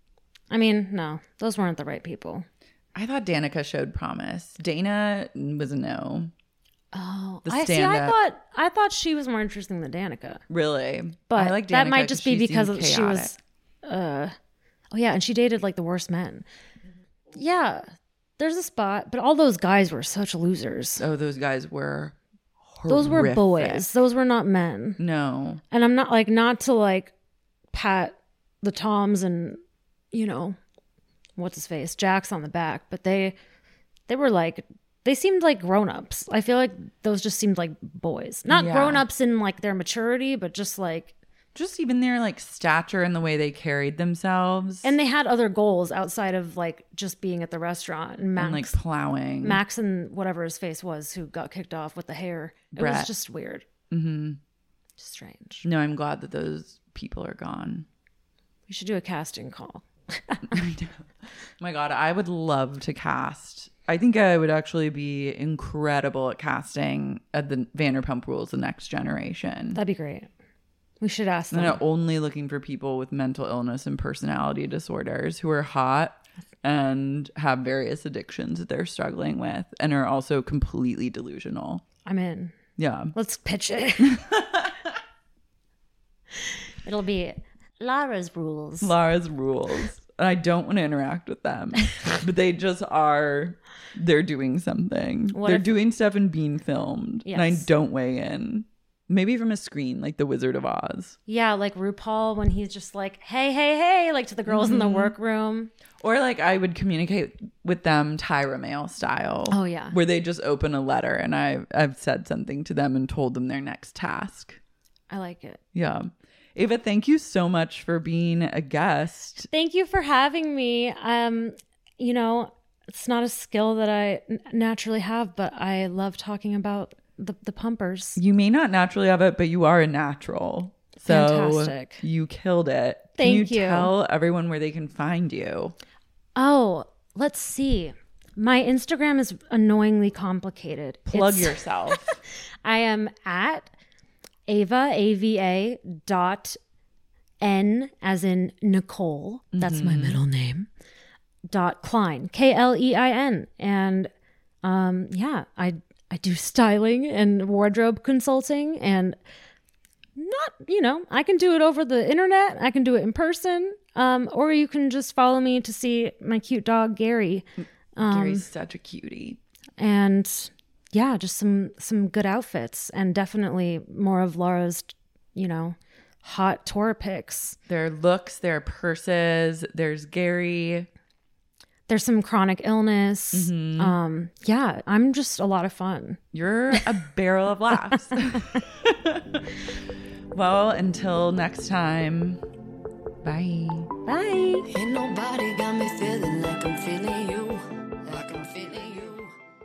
I mean, no, those weren't the right people. I thought Danica showed promise. Dana was a no. Oh, The I see. I stand-up. thought I thought she was more interesting than Danica, Really? but I like that Danica might just be she because seemed of- she was. Uh, oh yeah, and she dated like the worst men. Mm-hmm. Yeah, there's a spot, but all those guys were such losers. Oh, those guys were Those were horrific. boys. Those were not men. No. and I'm not like not to like pat the Toms and you know what's his face Jack's on the back, but they they were like they seemed like grown ups. I feel like those just seemed like boys, not Yeah. grown ups in like their maturity, but just like Just even their like stature and the way they carried themselves and they had other goals outside of like just being at the restaurant and Max. and like plowing. Max and whatever his face was who got kicked off with the hair. It Brett. was just weird. Mhm. Strange. No, I'm glad that those people are gone. We should do a casting call. I know. Oh My God, I would love to cast. I think I would actually be incredible at casting at the Vanderpump Rules: The Next Generation. That'd be great. We should ask them. and they're only looking for people with mental illness and personality disorders who are hot and have various addictions that they're struggling with and are also completely delusional. I'm in. Yeah. Let's pitch it. It'll be Lara's rules. Lara's rules. And I don't want to interact with them, but they just are. They're doing something. What they're if- doing stuff and being filmed. And I Yes. don't weigh in. Maybe from a screen, like The Wizard of Oz. yeah, like RuPaul when he's just like, hey, hey, hey, like to the girls in the workroom. Or like I would communicate with them Tyra Mail style. Oh, yeah. Where they just open a letter and I I've said something to them and told them their next task. I like it. Yeah. Ava, thank you so much for being a guest. Thank you for having me. Um, you know, it's not a skill that I n- naturally have, but I love talking about the, the pumpers. You may not naturally have it, but you are a natural. So Fantastic. you killed it. Thank can you, you. Tell everyone where they can find you. Oh, let's see. My Instagram is annoyingly complicated. Plug It's- yourself. I am at Ava Ava dot N as in Nicole. That's my middle name. Dot Klein K L E I N and um yeah I I do styling and wardrobe consulting and not you know I can do it over the internet I can do it in person um or you can just follow me to see my cute dog Gary um, Gary's such a cutie. and yeah just some some good outfits and definitely more of laura's you know hot tour pics Their looks, their purses, there's Gary. there's some chronic illness um yeah i'm just a lot of fun You're a barrel of laughs. well, until next time, bye. bye Ain't nobody got me feeling like I'm feeling you.